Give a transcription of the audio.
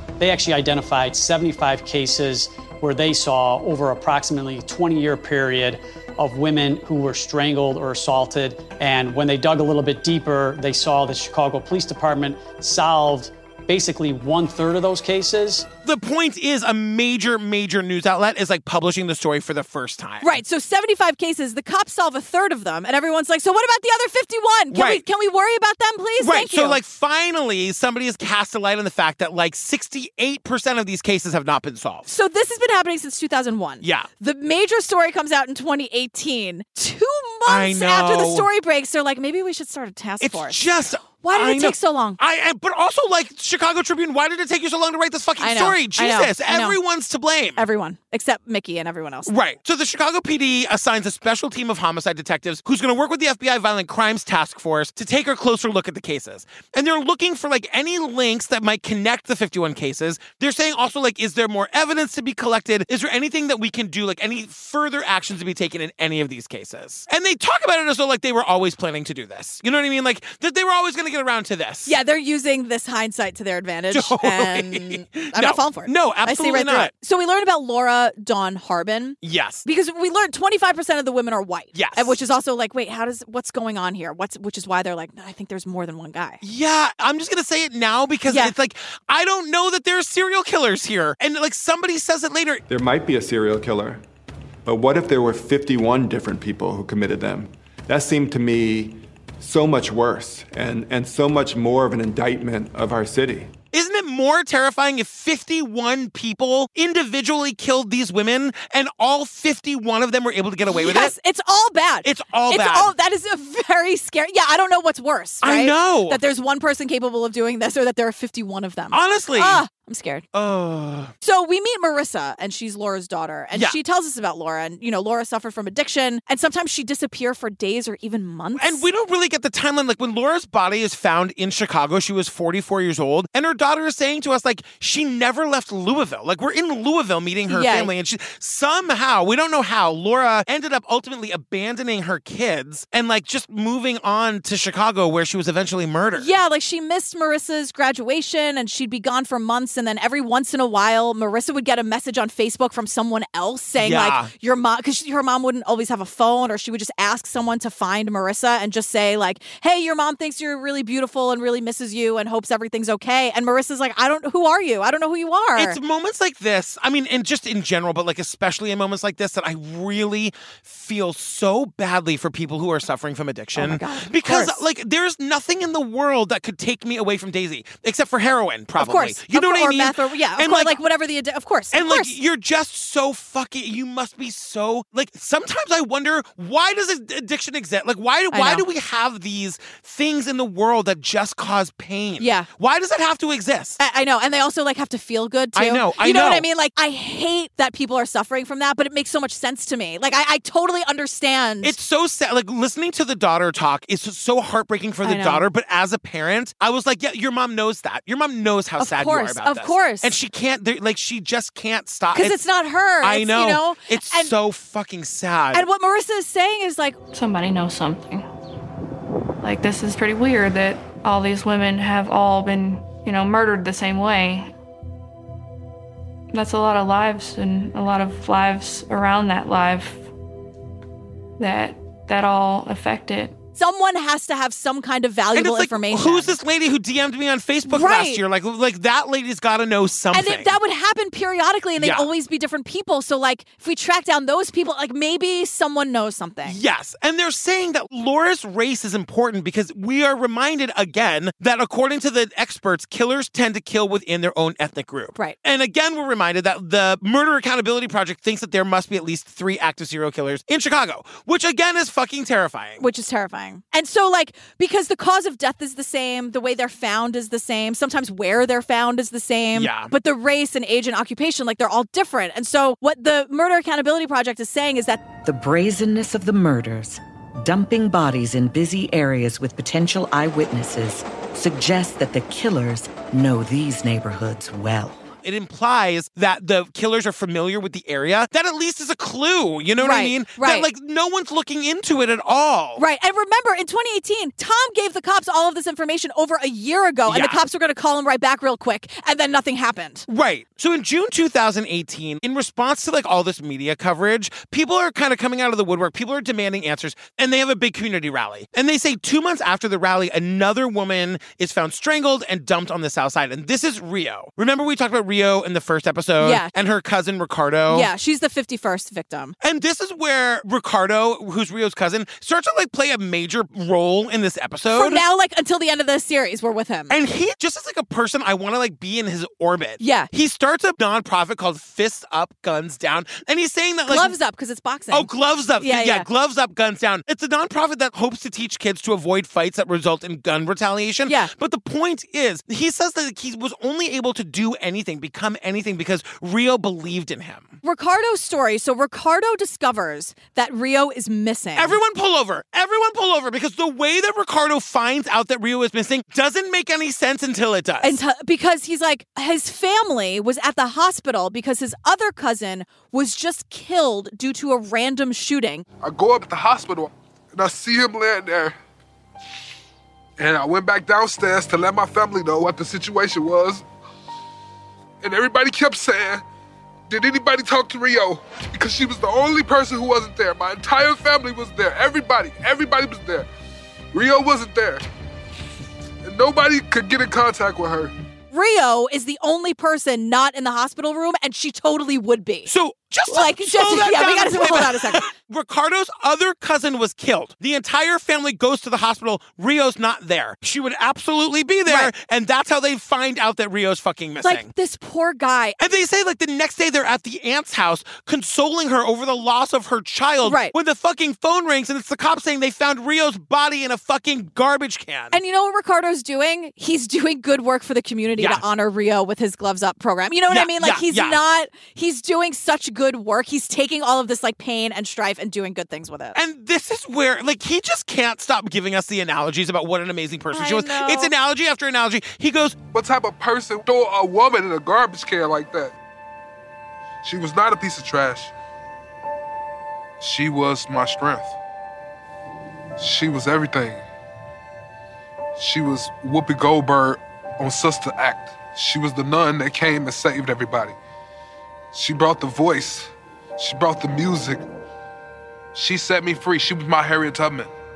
They actually identified 75 cases where they saw over approximately 20 year period of women who were strangled or assaulted. And when they dug a little bit deeper, they saw the Chicago Police Department solved basically one third of those cases. The point is, a major, major news outlet is like publishing the story for the first time. Right. So 75 cases, the cops solve a third of them, and everyone's like, "So what about the other 51? Can we Right. can we worry about them, please? Right. Thank so, you." like, finally, somebody has cast a light on the fact that like 68% of these cases have not been solved. So this has been happening since 2001. Yeah. The major story comes out in 2018. Two I months after the know. story breaks, they're like, maybe we should start a task It's force. just. Why did I it know. take so long? I and- but also like Chicago Tribune. Why did it take you so long to write this fucking I know, story? I know, Jesus, I know. everyone's to blame. Everyone except Mickey and everyone else. Right. So the Chicago PD assigns a special team of homicide detectives who's going to work with the FBI Violent Crimes Task Force to take a closer look at the cases. And they're looking for like any links that might connect the 51 cases. They're saying also like is there more evidence to be collected? Is there anything that we can do like any further actions to be taken in any of these cases? And they talk about it as though like they were always planning to do this. You know what I mean? Like that they were always going to get around to this. Yeah, they're using this hindsight to their advantage. Totally. And I'm No. not falling for it. No, I see absolutely right through not. it. So we learned about Laura Dawn Harbin. Yes. Because we learned 25% of the women are white. Yes. And Which is also like, wait, how does what's going on here? What's which is why they're like, I think there's more than one guy. Yeah, I'm just gonna say it now because Yeah. it's like I don't know that there are serial killers here, and like somebody says it later. There might be a serial killer, but what if there were 51 different people who committed them? That seemed to me so much worse and, and so much more of an indictment of our city. Isn't it more terrifying if 51 people individually killed these women and all 51 of them were able to get away with yes, it? it's all bad. It's all it's bad. All, that is a very scary. Yeah, I don't know what's worse. I right? know. that there's one person capable of doing this, or that there are 51 of them. Honestly. Ah, I'm scared. Uh. Ugh. So we meet Marissa, and she's Laura's daughter, and Yeah. she tells us about Laura. And you know, Laura suffered from addiction, and sometimes she disappeared for days or even months. And we don't really get the timeline. Like when Laura's body is found in Chicago, she was 44 years old, and her daughter is saying to us like she never left Louisville. Like we're in Louisville meeting her Yeah. family, and she somehow we don't know how Laura ended up ultimately abandoning her kids and like just moving on to Chicago, where she was eventually murdered. Yeah, like she missed Marissa's graduation and she'd be gone for months. And then every once in a while, Marissa would get a message on Facebook from someone else saying, Yeah. like, your mom, because her mom wouldn't always have a phone, or she would just ask someone to find Marissa and just say, like, hey, your mom thinks you're really beautiful and really misses you and hopes everything's okay. And Marissa's like, I don't, who are you? I don't know who you are. It's moments like this. I mean, and just in general, but like especially in moments like this that I really feel so badly for people who are suffering from addiction. Oh God, of because course. like there's nothing in the world that could take me away from Daisy except for heroin, of probably. course. You know what Of cour- I or mean? Meth or, yeah, of And, course, like- like, whatever the, addi- of course. and of like course. you're just so fucking you must be so like sometimes I wonder why does ad- addiction exist? Like why I why know. do we have these things in the world that just cause pain? Yeah. Why does it have to exist? I, I know, and they also like have to feel good too. I know, I you know, what know. I mean. Like, I hate that people are suffering from that, but it makes so much sense to me. Like, I, I totally understand. It's so sad. Like listening to the daughter talk is so heartbreaking for I the know. daughter. But as a parent, I was like, yeah, your mom knows that. Your mom knows how Of sad course, you are about of this. course. And she can't. there- Like she just can't stop. because it's, not her. I It's, know. You know, It's and, so fucking sad. And what Marissa is saying is like, somebody knows something. Like, this is pretty weird that all these women have all been, you know, murdered the same way. That's a lot of lives and a lot of lives around that life that that all affect it. someone has to have some kind of And valuable it's like, information. who's this lady who DM'd me on Facebook Right. last year? Like, like that lady's got to know something. And it, that would happen periodically, and they'd Yeah. always be different people. So, like, if we track down those people, like maybe someone knows something. Yes. And they're saying that Laura's race is important because we are reminded again that according to the experts, killers tend to kill within their own ethnic group. Right. And again, we're reminded that the Murder Accountability Project thinks that there must be at least three active serial killers in Chicago, which again is fucking terrifying. which is terrifying. And so, like, because the cause of death is the same, the way they're found is the same, sometimes where they're found is the same. Yeah. But the race and age and occupation, like, they're all different. And so, what the Murder Accountability Project is saying is that The brazenness of the murders, dumping bodies in busy areas with potential eyewitnesses, suggests that the killers know these neighborhoods well. It implies that the killers are familiar with the area. That at least is a clue. You know what I Right, mean? That right. like no one's looking into it at all. right. And remember, in 2018, Tom gave the cops all of this information over a year ago, and Yeah. the cops were going to call him right back real quick, and then nothing happened. Right. So in June 2018, in response to like all this media coverage, people are kind of coming out of the woodwork. People are demanding answers, and they have a big community rally. And they say two months after the rally, another woman is found strangled and dumped on the south side. And this is Rio. Remember we talked about Rio in the first episode? Yeah. And her cousin Ricardo. Yeah, she's the 51st victim. And this is where Ricardo, who's Rio's cousin, starts to like play a major role in this episode. From now, like, until the end of the series, we're with him. And he just is like a person I want to like be in his orbit. Yeah. He starts a nonprofit called Fists Up, Guns Down. And he's saying that like gloves up because it's boxing. Oh, gloves up. Yeah, Yeah, yeah. gloves up, guns down. It's a nonprofit that hopes to teach kids to avoid fights that result in gun retaliation. Yeah. But the point is, he says that he was only able to do anything, become anything, because Rio believed in him. Ricardo's story. So Ricardo discovers that Rio is missing. Everyone pull over. Everyone pull over because the way that Ricardo finds out that Rio is missing doesn't make any sense until it does. and t- because he's like his family was at the hospital because his other cousin was just killed due to a random shooting. I go up at the hospital and I see him laying there. And I went back downstairs to let my family know what the situation was. And everybody kept saying, Did anybody talk to Rio? Because she was the only person who wasn't there. My entire family was there. Everybody, everybody was there. Rio wasn't there. And nobody could get in contact with her. Rio is the only person not in the hospital room, and she totally would be. So Just Like, to just- slow that yeah, we down gotta and slow play down back. a second. Ricardo's other cousin was killed. The entire family goes to the hospital. Rio's not there. She would absolutely be there, and that's how they find out that Rio's fucking missing. Like this poor guy. and they say like the next day they're at the aunt's house consoling her over the loss of her child. Right. When the fucking phone rings and it's the cops saying they found Rio's body in a fucking garbage can. And you know what Ricardo's doing? He's doing good work for the community Yeah. to honor Rio with his gloves up program. You know what Yeah, I mean? Like yeah, he's yeah. not he's doing such good work. He's taking all of this like pain and strife and doing good things with it. And this is where, like, he just can't stop giving us the analogies about what an amazing person she I was. know. It's analogy after analogy. He goes, What type of person throw a woman in a garbage can like that? She was not a piece of trash. She was my strength. She was everything. She was Whoopi Goldberg on Sister Act. She was the nun that came and saved everybody. She brought the voice. She brought the music. She set me free. She was my Harriet Tubman.